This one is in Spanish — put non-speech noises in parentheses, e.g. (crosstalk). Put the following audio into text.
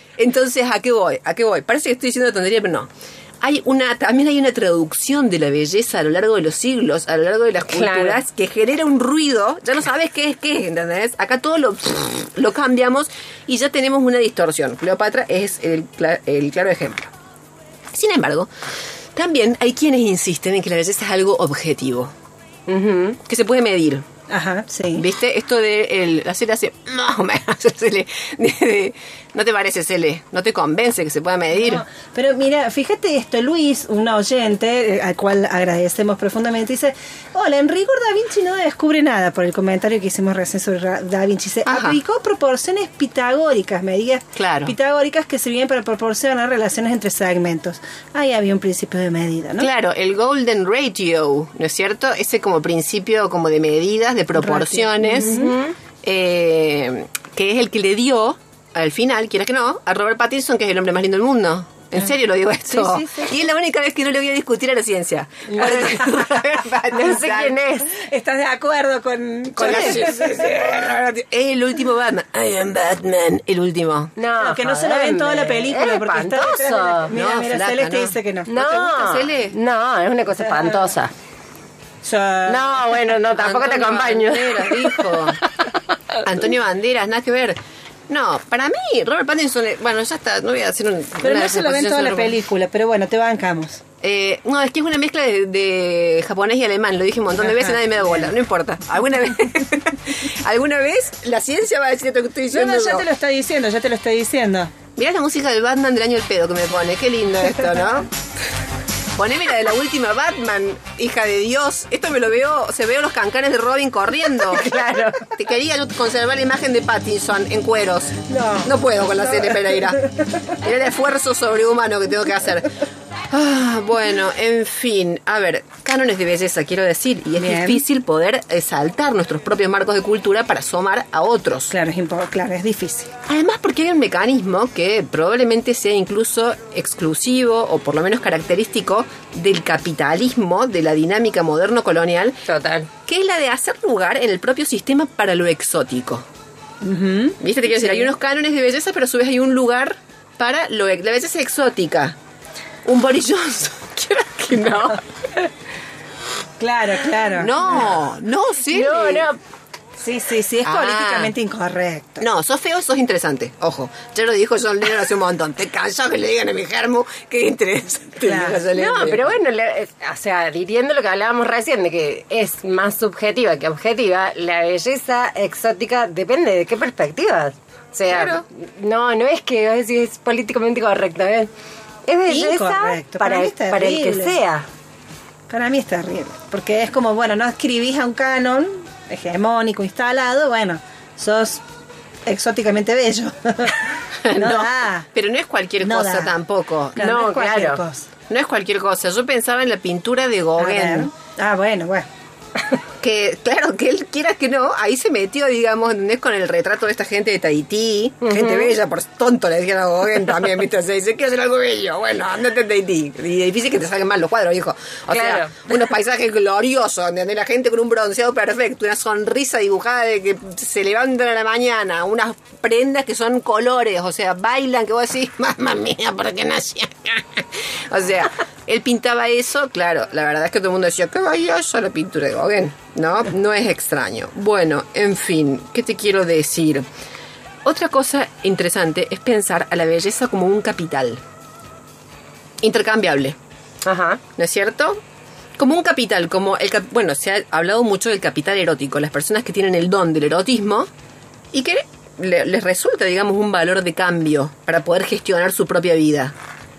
Entonces, ¿a qué voy? ¿A qué voy? Parece que estoy diciendo tontería, pero no. Hay una, también hay una traducción de la belleza a lo largo de los siglos, a lo largo de las Claro. culturas, que genera un ruido, ya no sabes qué es qué, ¿entendés? Acá todo lo, lo cambiamos y ya tenemos una distorsión. Cleopatra es el, el claro ejemplo. Sin embargo, también hay quienes insisten en que la belleza es algo objetivo, que se puede medir. Ajá, sí. ¿Viste? Esto de el, hace... No, me hace. De- de- ¿No te parece, Cele? ¿No te convence que se pueda medir? No, pero mira, fíjate esto, Luis, un oyente, eh, al cual agradecemos profundamente, dice, hola, en rigor Da Vinci no descubre nada por el comentario que hicimos recién sobre Da Vinci. Se Ajá. aplicó proporciones pitagóricas, medidas Claro. pitagóricas que sirvían para proporcionar relaciones entre segmentos. Ahí había un principio de medida, ¿no? Claro, el Golden Ratio, ¿no es cierto? Ese como principio como de medidas, de proporciones, eh, que es el que le dio, al final, quieras que no, a Robert Pattinson, que es el hombre más lindo del mundo. En serio lo digo esto. Sí, sí, sí. Y es la única vez que no le voy a discutir a la ciencia. (laughs) (laughs) No sé quién es. ¿Estás de acuerdo con, Con la-. El último Batman. I am Batman. El último. No, que no se la ve en toda la película Es porque está detrás de la- espantoso. (laughs) Mira, No, mira, flaca, Celeste no. dice que no. No, te gusta, Cele? no, es una cosa espantosa. Ya- No, bueno, no, tampoco te acompaño. Banderas, dijo. (laughs) Antonio Banderas, nada que ver. No, para mí, Robert Pattinson, eh, bueno, ya está, no voy a decir un. Pero no se lo ven toda la película, pero bueno, te bancamos. Eh, no, es que es una mezcla de, de japonés y alemán, lo dije un montón de veces Ajá, nadie me da bola, no importa. ¿Alguna vez, (laughs) alguna vez la ciencia va a decir esto que estoy No, diciendo? no, ya yo. te lo está diciendo, ya te lo está diciendo. Mirá la música del Batman del año del pedo que me pone, qué lindo esto, ¿no? Poneme la de la última Batman, hija de Dios. Esto me lo veo, se veo los cancanes de Robin corriendo. (laughs) Claro. Te quería yo conservar la imagen de Pattinson en cueros. No. No puedo con la serie Pereira. Era el esfuerzo sobrehumano que tengo que hacer. Ah, bueno, en fin. A ver, cánones de belleza, quiero decir. Y es Bien. difícil poder eh, saltar nuestros propios marcos de cultura para asomar a otros. Claro, es, claro, es difícil. Además, porque hay un mecanismo que probablemente sea incluso exclusivo o por lo menos característico del capitalismo, de la dinámica moderno-colonial, Total. que es la de hacer lugar en el propio sistema para lo exótico. ¿Viste? Te quiero decir, hay unos cánones de belleza, pero a su vez hay un lugar para lo, la belleza exótica. Un Boris Johnson. (laughs) Quiero que no. Claro, claro. No, no, sí. No, no. Sí, sí, sí, es Ah. políticamente incorrecto. No, sos feo, sos interesante. Ojo, ya lo dijo John Lennon hace un montón. Te cansas que le digan a mi germo que interesante. Claro. John Lennon. No, pero bueno, le- o sea, diriendo lo que hablábamos recién, de que es más subjetiva que objetiva, la belleza exótica depende de qué perspectivas. O sea, Claro. no, no es que decís es políticamente correcto, ¿eh? Es belleza para el, para el que sea. Para mí es terrible. Porque es como, bueno, no escribís a un canon hegemónico instalado, bueno, sos exóticamente bello. (laughs) no, da. Pero no es cualquier No cosa da. tampoco. Claro, no, No, es cualquier claro. cosa. No es cualquier cosa. Yo pensaba en la pintura de. Gauguin. Ah, bueno, bueno. Que, claro, que él quiera que no, ahí se metió, digamos, ¿entendés? Con el retrato de esta gente de Tahití. Gente bella, por tonto le dijeron a Gauguin también, ¿viste? Se dice, quiero hacer algo bello. Bueno, andate a Tahití. Y es difícil que te salgan mal los cuadros, hijo. O Claro. sea, unos paisajes gloriosos, donde la gente con un bronceado perfecto, una sonrisa dibujada de que se levantan a la mañana, unas prendas que son colores, o sea, bailan, que vos decís, mamá mía, ¿por qué nací acá?". O sea, él pintaba eso, claro, la verdad es que todo el mundo decía, qué valiosa la pintura de Gauguin. No, no es extraño. Bueno, en fin, ¿qué te quiero decir? Otra cosa interesante es pensar a la belleza como un capital. Intercambiable. Ajá. ¿no es cierto? Como un capital, como el cap- bueno, se ha hablado mucho del capital erótico, las personas que tienen el don del erotismo y que le- les resulta, digamos, un valor de cambio para poder gestionar su propia vida.